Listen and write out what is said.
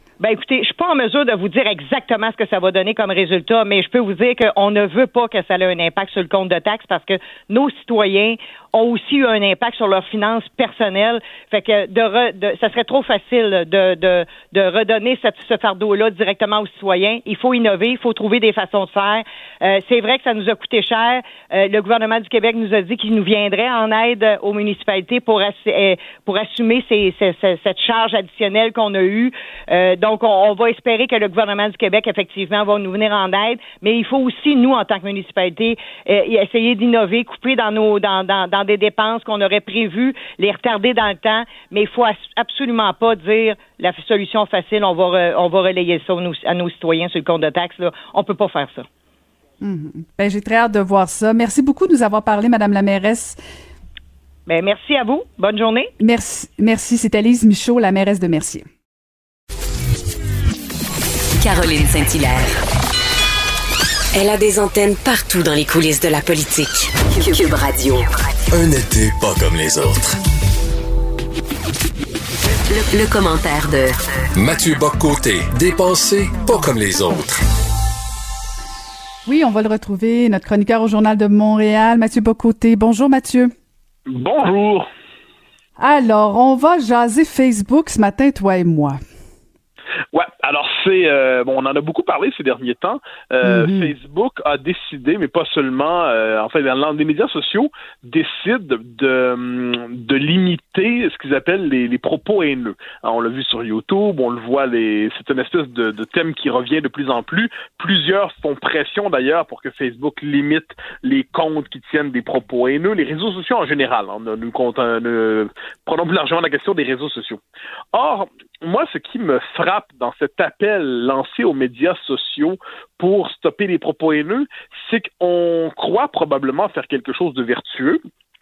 Ben écoutez, je suis pas en mesure de vous dire exactement ce que ça va donner comme résultat, mais je peux vous dire qu'on ne veut pas que ça ait un impact sur le compte de taxes parce que nos citoyens ont aussi eu un impact sur leurs finances personnelles. Fait que de, de ça serait trop facile de, de, de redonner ce fardeau-là directement aux citoyens. Il faut innover, il faut trouver des façons de faire. Euh, c'est vrai que ça nous a coûté cher. Euh, le gouvernement du Québec nous a dit qu'il nous viendrait en aide aux municipalités pour, euh, pour assumer ces, ces, cette charge additionnelle qu'on a eue. donc, on, on, va espérer que le gouvernement du Québec, effectivement, va nous venir en aide. Mais il faut aussi, nous, en tant que municipalité, essayer d'innover, couper dans nos dans, dans, dans des dépenses qu'on aurait prévues, les retarder dans le temps, mais il faut absolument pas dire la solution facile, on va, on va relayer ça à nos citoyens sur le compte de taxes. Là. On peut pas faire ça. Mm-hmm. Ben, j'ai très hâte de voir ça. Merci beaucoup de nous avoir parlé, Madame la mairesse. Ben, merci à vous. Bonne journée. Merci. Merci. C'est Alice Michaud, la mairesse de Mercier. Caroline Saint-Hilaire. Elle a des antennes partout dans les coulisses de la politique. Cube Radio. Un été pas comme les autres. Le, commentaire de Mathieu Boccoté, dépensé pas comme les autres. Oui, on va le retrouver, notre chroniqueur au Journal de Montréal, Mathieu Bocoté. Bonjour Mathieu. Bonjour. Alors, on va jaser Facebook ce matin, toi et moi. Ouais, c'est euh, bon, on en a beaucoup parlé ces derniers temps. Euh, Mhm. Facebook a décidé, mais pas seulement, euh, en fait, dans les médias sociaux décident de de limiter ce qu'ils appellent les, les propos haineux. Alors, on l'a vu sur YouTube, on le voit, les c'est une espèce de, de thème qui revient de plus en plus. Plusieurs font pression d'ailleurs pour que Facebook limite les comptes qui tiennent des propos haineux, les réseaux sociaux en général. hein. nous, compte- euh, prenons plus largement la question des réseaux sociaux. Or, moi, ce qui me frappe dans cet appel lancé aux médias sociaux pour stopper les propos haineux, c'est qu'on croit probablement faire quelque chose de vertueux